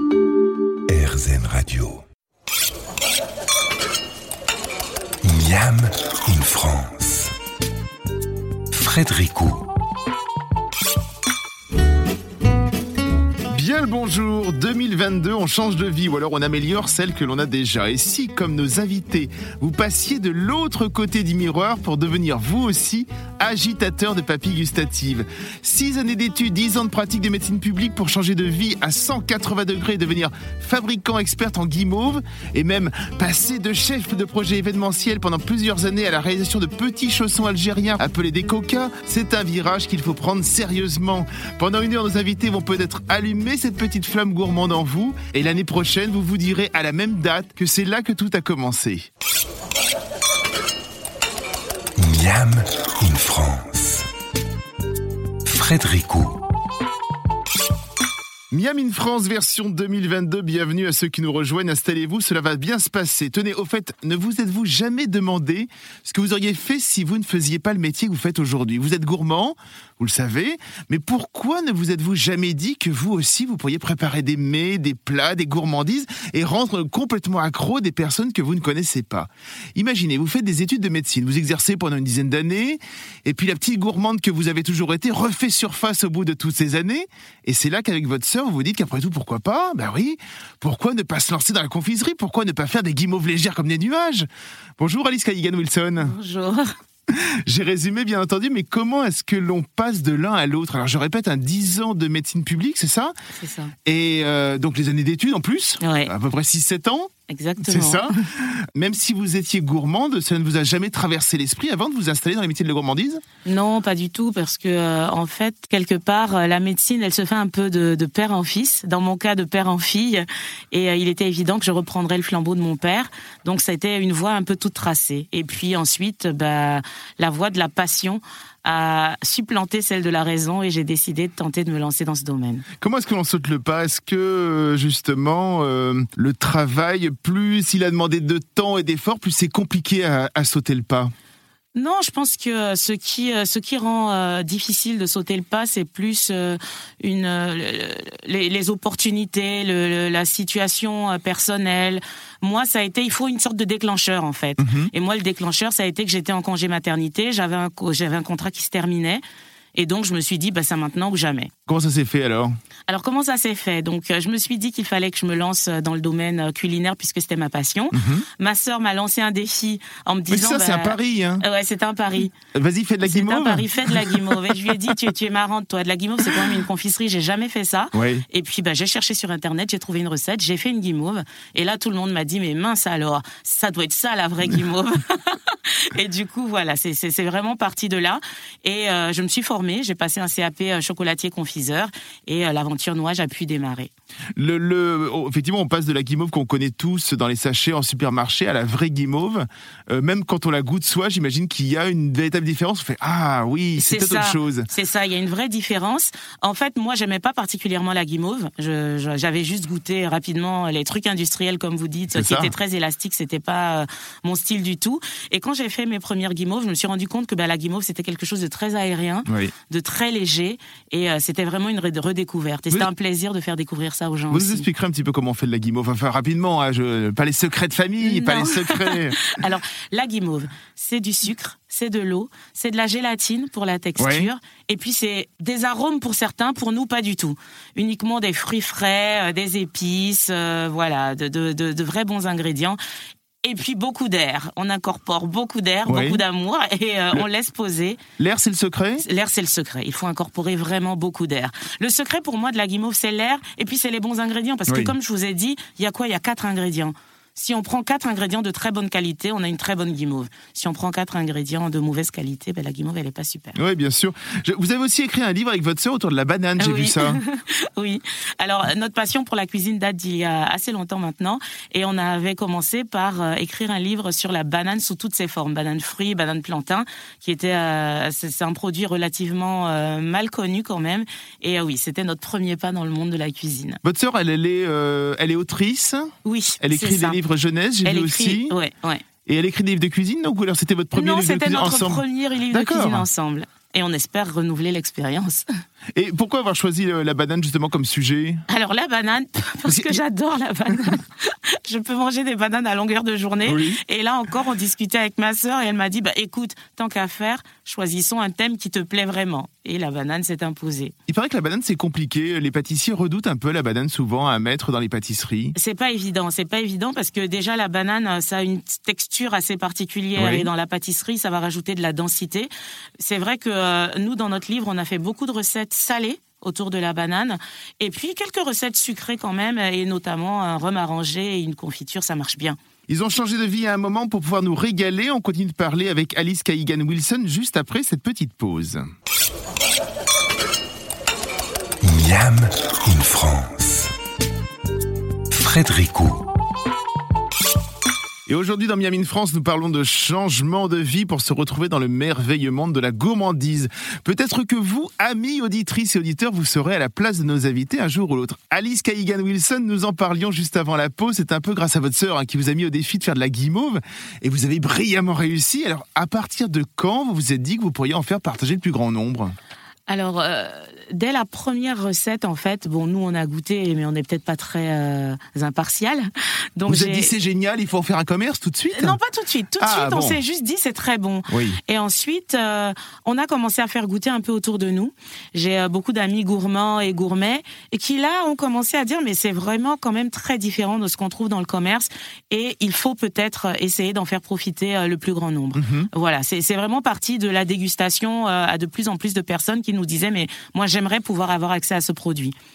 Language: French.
Frédéric bonjour, 2022, on change de vie ou alors on améliore celle que l'on a déjà. Et si, comme nos invités, vous passiez de l'autre côté du miroir pour devenir vous aussi agitateur de papilles gustatives? Six années d'études, dix ans de pratique de médecine publique pour changer de vie à 180 degrés et devenir fabricant expert en guimauve et même passer de chef de projet événementiel pendant plusieurs années à la réalisation de petits chaussons algériens appelés des coca, c'est un virage qu'il faut prendre sérieusement. Pendant une heure, nos invités vont peut-être allumer cette petite flamme gourmande en vous et l'année prochaine, vous vous direz à la même date que c'est là que tout a commencé. Miam in France. Frédéric Miam in France version 2022, bienvenue à ceux qui nous rejoignent, installez-vous, cela va bien se passer. Tenez, au fait, ne vous êtes-vous jamais demandé ce que vous auriez fait si vous ne faisiez pas le métier que vous faites aujourd'hui? Vous êtes gourmand, vous le savez, mais pourquoi ne vous êtes-vous jamais dit que vous aussi, vous pourriez préparer des mets, des plats, des gourmandises et rendre complètement accro des personnes que vous ne connaissez pas? Imaginez, vous faites des études de médecine, vous exercez pendant une dizaine d'années, et puis la petite gourmande que vous avez toujours été refait surface au bout de toutes ces années, et c'est là qu'avec votre sœur, vous vous dites qu'après tout, pourquoi pas? Ben oui, pourquoi ne pas se lancer dans la confiserie? Pourquoi ne pas faire des guimauves légères comme des nuages? Bonjour Alice Callaghan-Wilson. Bonjour. J'ai résumé bien entendu, mais comment est-ce que l'on passe de l'un à l'autre? Alors je répète, un 10 ans de médecine publique, c'est ça? C'est ça. Et euh, donc les années d'études en plus, Ouais. à peu près 6-7 ans? Exactement. c'est ça Même si vous étiez gourmande, ça ne vous a jamais traversé l'esprit avant de vous installer dans les métiers de la gourmandise? Non, pas du tout, parce que euh, en fait, quelque part, euh, la médecine, elle se fait un peu de, de père en fils. Dans mon cas, de père en fille, et euh, il était évident que je reprendrais le flambeau de mon père. Donc, ça a été une voie un peu toute tracée. Et puis ensuite, bah, la voie de la passion a supplanté celle de la raison, et j'ai décidé de tenter de me lancer dans ce domaine. Comment est-ce que l'on saute le pas? Est-ce que euh, justement euh, le travail, plus il a demandé de temps et d'efforts, plus c'est compliqué à, à sauter le pas? Non, je pense que ce qui ce qui rend euh, difficile de sauter le pas, c'est plus euh, une euh, les, les opportunités, le, le- la situation euh, personnelle. Moi, ça a été, il faut une sorte de déclencheur en fait. Et moi, le déclencheur, ça a été que j'étais en congé maternité, j'avais un j'avais un contrat qui se terminait, et donc je me suis dit, bah c'est maintenant ou jamais. Comment ça s'est fait alors? Alors comment ça s'est fait? Donc euh, je me suis dit qu'il fallait que je me lance euh, dans le domaine euh, culinaire puisque c'était ma passion. Ma sœur m'a lancé un défi en me Mhm. Mais disant. ça, c'est un bah, pari. Hein. Ouais, c'est un pari. Vas-y, fais de la C'est un guimauve. pari, fais de la guimauve. Et je lui ai dit, tu, tu es marrante, toi. De la guimauve, c'est quand même une confiserie. J'ai jamais fait ça. Oui. Et puis, bah, j'ai cherché sur Internet, j'ai trouvé une recette, j'ai fait une guimauve. Et là, tout le monde m'a dit, mais mince alors, ça doit être ça, la vraie guimauve. et du coup, voilà, c'est- vraiment parti de là. Et euh, je me suis formée, j'ai passé un CAP euh, chocolatier confiseur. Et euh, l'aventure noix a pu démarrer. Le, le- oh, effectivement, on passe de la guimauve qu'on connaît tous dans les sachets en supermarché à la vraie guimauve. Euh, même quand on la goûte soi, j'imagine qu'il y a une véritable différence. On fait ah oui, c'est autre chose. C'est ça, il y a une vraie différence. En fait, moi, j'aimais pas particulièrement la guimauve. J'avais juste goûté rapidement les trucs industriels, comme vous dites, qui ça. étaient très élastiques. C'était pas euh, mon style du tout. Et quand j'ai fait mes premières guimauves, je me suis rendu compte que bah, la guimauve, c'était quelque chose de très aérien, Oui. de très léger, et euh, c'était vraiment une redécouverte. Et c'était un plaisir de faire découvrir ça aux gens Vous nous aussi. expliquerez un petit peu comment on fait de la guimauve. Enfin, rapidement, hein, je- pas les secrets de famille, pas les secrets. Alors, la guimauve, c'est du sucre, c'est de l'eau, c'est de la gélatine pour la texture, et puis c'est des arômes pour certains, pour nous pas du tout. Uniquement des fruits frais, euh, des épices, euh, voilà, de, de, de, de vrais bons ingrédients. Et puis beaucoup d'air. On incorpore beaucoup d'air, Oui. beaucoup d'amour, et euh, on laisse poser. L'air, c'est le secret? L'air, c'est le secret. Il faut incorporer vraiment beaucoup d'air. Le secret pour moi de la guimauve, c'est l'air et puis c'est les bons ingrédients. Parce Oui. que comme je vous ai dit, il y a quoi? Il y a quatre ingrédients. Si on prend quatre ingrédients de très bonne qualité, on a une très bonne guimauve. Si on prend quatre ingrédients de mauvaise qualité, ben la guimauve, elle est pas super. Oui, bien sûr. Je- vous avez aussi écrit un livre avec votre sœur autour de la banane, j'ai Oui. vu ça. oui. Alors, notre passion pour la cuisine date d'il y a assez longtemps maintenant. Et on avait commencé par euh, écrire un livre sur la banane sous toutes ses formes. Banane fruit, banane plantain, qui était, euh, c'est un produit relativement euh, mal connu quand même. Et oui, c'était notre premier pas dans le monde de la cuisine. Votre sœur, elle, elle est, elle est autrice? Oui. Elle écrit des livres jeunesse, j'ai vu aussi. ouais, ouais. Et elle écrit des livres de cuisine, donc ou alors c'était votre premier non, livre de c'était cuisine notre ensemble premier livre de cuisine ensemble. Et on espère renouveler l'expérience. Et pourquoi avoir choisi euh, la banane justement comme sujet? Alors la banane, parce que j'adore la banane. je peux manger des bananes à longueur de journée. Et là encore, on discutait avec ma sœur et elle m'a dit, bah écoute, tant qu'à faire, choisissons un thème qui te plaît vraiment. Et la banane s'est imposée. Il paraît que la banane c'est compliqué. Les pâtissiers redoutent un peu la banane souvent à mettre dans les pâtisseries. C'est pas évident, c'est pas évident parce que déjà la banane ça a une texture assez particulière et dans la pâtisserie ça va rajouter de la densité. C'est vrai que euh, nous dans notre livre on a fait beaucoup de recettes salées autour de la banane. Et puis quelques recettes sucrées quand même, et notamment un rhum arrangé et une confiture, ça marche bien. Ils ont changé de vie à un moment pour pouvoir nous régaler. On continue de parler avec Alice Kaigan Wilson juste après cette petite pause. Miam in France. Frédéricot. Et aujourd'hui dans Miami France, nous parlons de changement de vie pour se retrouver dans le merveilleux monde de la gourmandise. Peut-être que vous, amis auditrices et auditeurs, vous serez à la place de nos invités un jour ou l'autre. Alice Kaigan Wilson, nous en parlions juste avant la pause. C'est un peu grâce à votre sœur hein, qui vous a mis au défi de faire de la guimauve et vous avez brillamment réussi. Alors, à partir de quand vous vous êtes dit que vous pourriez en faire partager le plus grand nombre? Alors, euh, dès la première recette, en fait, bon, nous on a goûté, mais on n'est peut-être pas très euh, impartial. Donc vous avez dit c'est génial, il faut en faire un commerce tout de suite? Non, pas tout de suite. Tout de ah, suite, on s'est juste dit c'est très bon. Oui. Et ensuite, euh, on a commencé à faire goûter un peu autour de nous. J'ai beaucoup d'amis gourmands et gourmets et qui là ont commencé à dire mais c'est vraiment quand même très différent de ce qu'on trouve dans le commerce et il faut peut-être essayer d'en faire profiter le plus grand nombre. Mhm. Voilà, c'est vraiment parti de la dégustation à de plus en plus de personnes qui nous disait mais moi j'aimerais pouvoir avoir accès à ce produit.